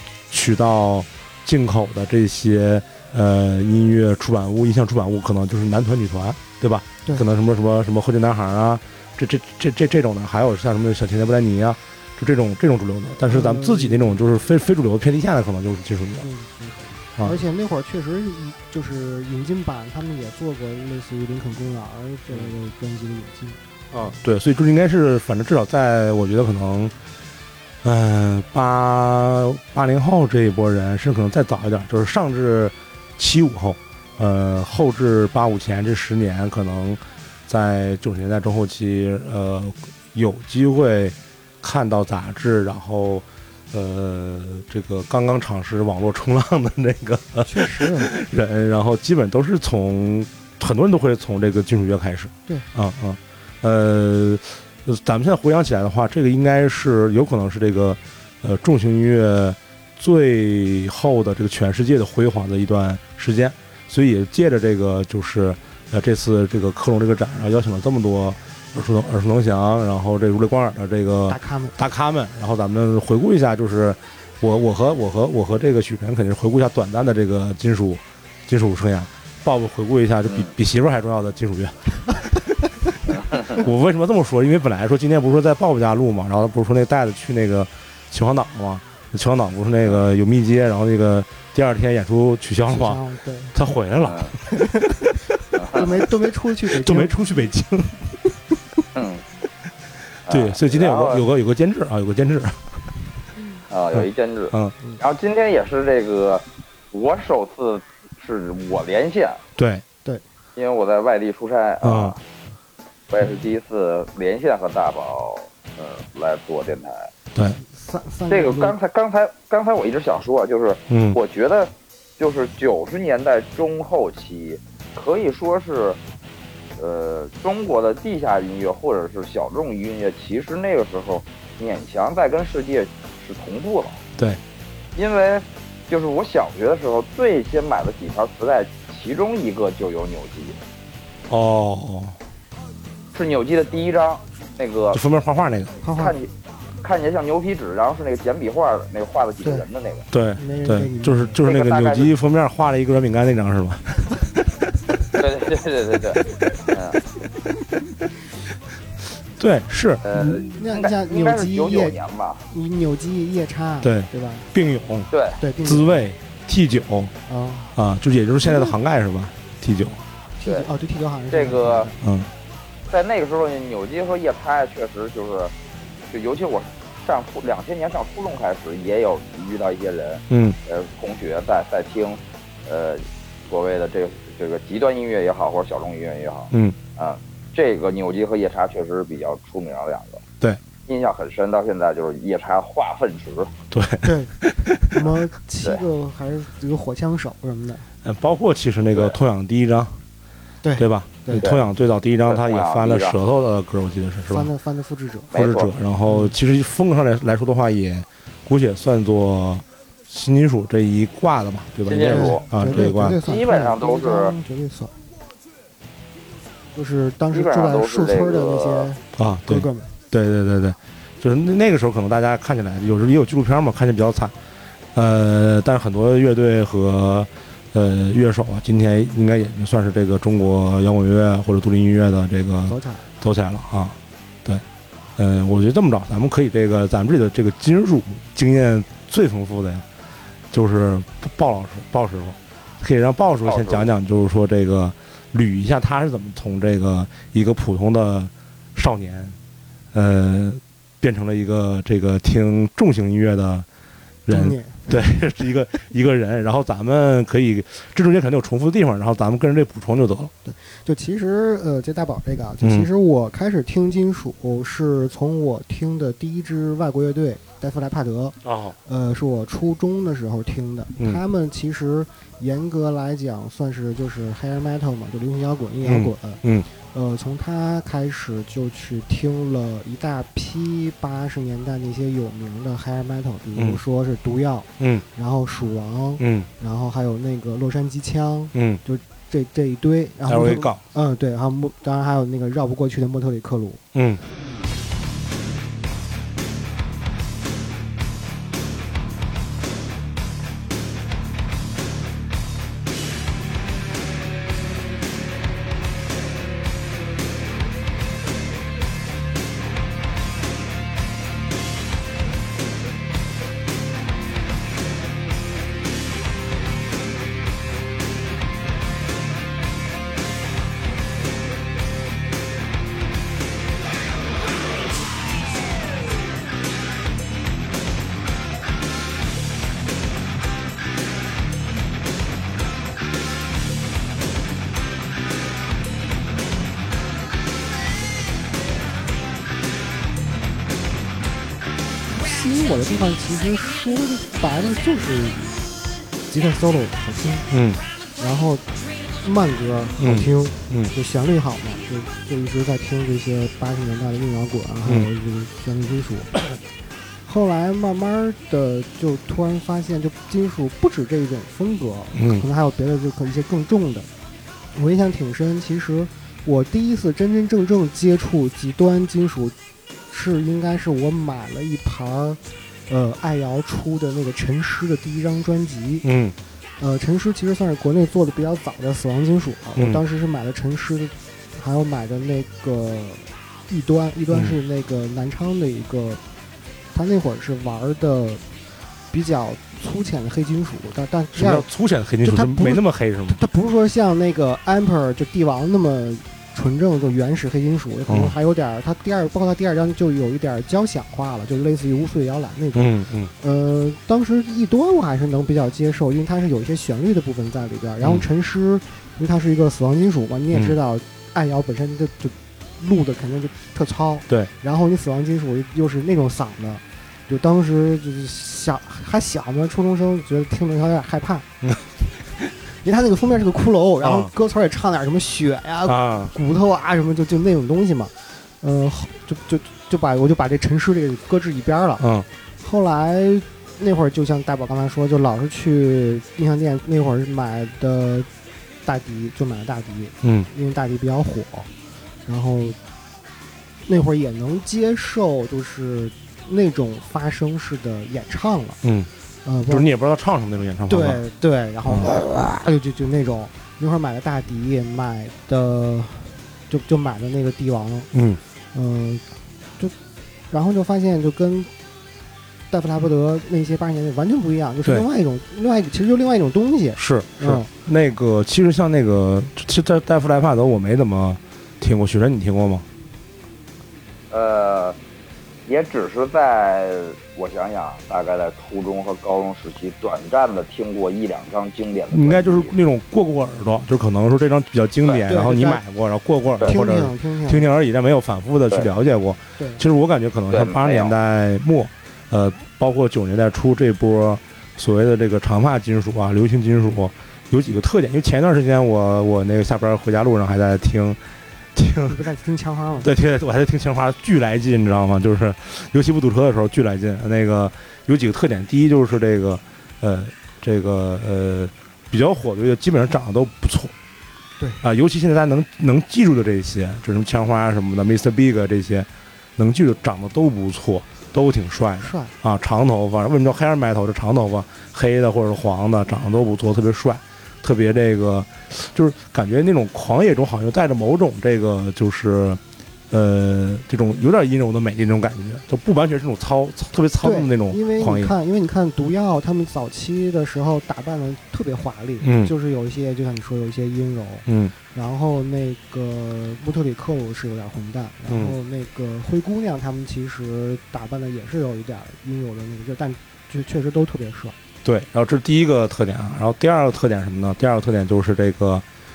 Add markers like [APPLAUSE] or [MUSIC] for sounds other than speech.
渠道进口的这些。呃，音乐出版物、音像出版物可能就是男团、女团，对吧？对可能什么什么什么后街男孩啊，这这这这这种的，还有像什么小甜甜布兰妮啊，就这种这种主流的。但是咱们自己那种就是非非主流偏地下的，可能就是技术流。嗯啊嗯。而且那会儿确实引就是引进版，他们也做过类似于《林肯公园》嗯这类的专辑的引进，啊，对，所以这应该是，反正至少在我觉得可能，嗯、八八零后这一波人，甚至可能再早一点，就是上至七五后，呃，后至八五前这十年，可能在九十年代中后期，呃，有机会看到杂志，然后。呃，这个刚刚尝试网络冲浪的那个确实 [LAUGHS] 人，然后基本都是从很多人都会从这个金属乐开始。对啊啊，呃，咱们现在回想起来的话，这个应该是有可能是这个呃重型音乐最后的这个全世界的辉煌的一段时间，所以也借着这个就是呃这次这个科隆这个展，然后邀请了这么多耳熟能耳熟能详，然后这如雷贯耳的这个大咖们大咖们，然后咱们回顾一下，就是我我和我和我和这个许晨肯定是回顾一下短暂的这个金属金属生涯。Bob 回顾一下，就比嗯比媳妇儿还重要的金属乐。 [LAUGHS] 我为什么这么说？因为本来说今天不是说在 Bob 家录嘛，然后不是说那带子去那个秦皇岛了嘛，秦皇岛不是那个有密接，然后那个第二天演出取消了经嘛，常对他回来了，都没都没出去北京，就没出去北京。嗯， [LAUGHS] 对，啊所以今天有然个后有个有个监制啊，有个监制。啊，有一监制。嗯嗯然后今天也是这个，我首次是我连线，对，因为我在外地出差嗯啊，我也是第一次连线和大宝，嗯，来做电台。对，三三这个人刚才刚才刚才我一直想说，就是嗯，我觉得，就是九十年代中后期，可以说是，呃，中国的地下音乐或者是小众音乐，其实那个时候勉强在跟世界是同步了。对，因为就是我小学的时候最先买的几条磁带，其中一个就有纽基，哦，是纽基的第一张，那个就封面画画那个，画画看起看起来像牛皮纸，然后是那个简笔画的那个画的几个人的那个。对没人给对你，弄就是就是那那个个大纽概基封面画了一个软饼干那张是吧？ [LAUGHS] 对对对对对对，嗯 [LAUGHS] 对，是呃。那应你该像应扭该是机九九夜年吧？你扭机夜叉，对对吧？并勇、对，对，并滋味、T 九啊啊，就也就是现在的杭盖是吧？T 九， ，T 九对哦，对 T 九好像是这个嗯在那个时候，扭机和夜拍确实就是，就尤其我上初两千年上初中开始，也有遇到一些人，嗯呃，同学在在听，呃，所谓的这这个极端音乐也好，或者小众音乐也好，嗯啊，这个扭机和夜叉确实比较出名的两个。对，印象很深，到现在就是夜叉化粪池，对， [LAUGHS] 对，什么七个还是几个火枪手什么的，呃包括其实那个对痛痒第一章，对对吧？对痛痒最早第一章对他也痛痒翻第一了章舌头的歌，我记得是是吧翻？的翻的复制者，复制没者错，嗯然后其实风格上来来说的话，也姑且算作新金属这一挂的嘛，对吧？新金应该是属绝，啊这一对绝挂对算，基本上都是绝对算，就是当时基住本上在都是树村的那这个些啊，对哥哥们，对对对对，就是那那个时候可能大家看起来有时候也有纪录片嘛，看起来比较惨，呃，但是很多乐队和呃乐手啊，今天应该也算是这个中国摇滚乐或者独立音乐的这个走起来，走起来了啊。对，嗯，我觉得这么着，咱们可以这个咱们这里的这个金属经验最丰富的呀，就是鲍老师鲍师傅，可以让鲍师傅鲍师先傅讲讲，就是说这个捋一下他是怎么从这个一个普通的少年，呃，变成了一个这个听重型音乐的中人，年对， [LAUGHS] 是一个一个人。然后咱们可以这中间肯定有重复的地方，然后咱们跟着这补充就得了。就其实呃，这大宝这个啊，就嗯其实我开始听金属是从我听的第一支外国乐队戴夫莱帕德，哦，呃，是我初中的时候听的。嗯他们其实严格来讲算是就是 hair metal 嘛，就流行摇滚、硬摇滚。嗯呃，从他开始就去听了一大批八十年代那些有名的 hair metal，比如嗯说是毒药，嗯然后鼠王，嗯然后还有那个洛杉矶枪。嗯，这这一堆，然待后会儿给他们告。嗯，对，还有莫，当然还有那个绕不过去的莫特里克鲁。嗯吸引我的地方，其实说白了就是吉他 solo 好听，嗯然后慢歌好听，嗯就旋律好嘛，就就一直在听这些八十年代的硬摇滚啊，还有这个旋律金属。后来慢慢的就突然发现，就金属不止这一种风格，可嗯能还有别的，就可能一些更重的。我印象挺深，其实我第一次真真正正接触极端金属，是应该是我买了一盘儿，呃，爱瑶出的那个陈诗的第一张专辑。嗯呃，陈诗其实算是国内做的比较早的死亡金属了。嗯我当时是买了陈诗的，还有买的那个异端，异端嗯是那个南昌的一个，他那会儿是玩的比较粗浅的黑金属，但但什么叫粗浅的黑金属？就它是不是没那么黑是吗？它不是说像那个 Emperor 就帝王那么纯正就原始黑金属，可能还有点儿它第二，包括它第二张就有一点儿交响化了，就类似于无岁摇篮那种。嗯嗯呃，当时异端我还是能比较接受，因为它是有一些旋律的部分在里边儿。然后嗯沉思，因为它是一个死亡金属嘛，你也嗯知道，爱瑶本身就就录的肯定就特糙，对。然后你死亡金属又是那种嗓子，就当时就是小还小嘛，初中生觉得听着有点害 [LAUGHS] 怕，嗯因为它那个封面是个骷髅，然后啊歌词儿也唱点什么血呀、啊，骨头啊什么，就就那种东西嘛。嗯、后就就就把我就把这陈尸这个搁置一边儿了。嗯后来那会儿，就像大宝刚才说，就老是去音像店。那会儿买的大迪，就买了大迪，嗯因为大迪比较火。然后那会儿也能接受，就是那种发声式的演唱了。嗯，呃，就是你也不知道唱什么那种演唱会吧。对对，然后、嗯啊就就就那种，那会儿买的大迪，买的就就买的那个帝王，嗯嗯，就然后就发现就跟戴夫·拉伯德那些八十年代完全不一样，就是对另外一种，另外一个其实就另外一种东西。是是嗯，那个，其实像那个，其实戴戴夫莱帕德我没怎么听过，许晨你听过吗？呃，也只是在我想想，大概在初中和高中时期，短暂的听过一两张经典的专辑，应该就是那种过过耳朵，就可能说这张比较经典，对然后你对买过，然后过过耳朵对啊或听者听听听听而已，但没有反复的去对了解过。对其实我感觉可能对像八十没有年代末，呃，包括九十年代初这波所谓的这个长发金属啊、流行金属，有几个特点。因为前一段时间我我那个下班回家路上还在听听你不在听枪啊花吗？对，听我还在听情话，巨来劲，你知道吗？就是尤其不堵车的时候，巨来劲。那个有几个特点，第一就是这个，呃，这个呃比较火的乐队，基本上长得都不错。对啊、尤其现在大家能能记住的这些，就什么枪花什么的，Mr. Big 啊这些，能记住长得都不错，都挺帅的。帅，啊，长头发，为什么叫黑人埋头？这长头发，黑的或者是黄的，长得都不错，特别帅，特别这个，就是感觉那种狂野中好像又带着某种这个就是，呃，这种有点阴柔的美那种感觉，就不完全是那种糙，特别糙对的那种因为狂你野。看，因为你看毒药他们早期的时候打扮的特别华丽，嗯就是有一些就像你说有一些阴柔，嗯然后那个穆特里克鲁是有点混蛋，然嗯后那个灰姑娘他们其实打扮的也是有一点阴柔的那个劲儿，但确确实都特别帅。对，然后这是第一个特点啊，然后第二个特点是什么呢？第二个特点就是这个，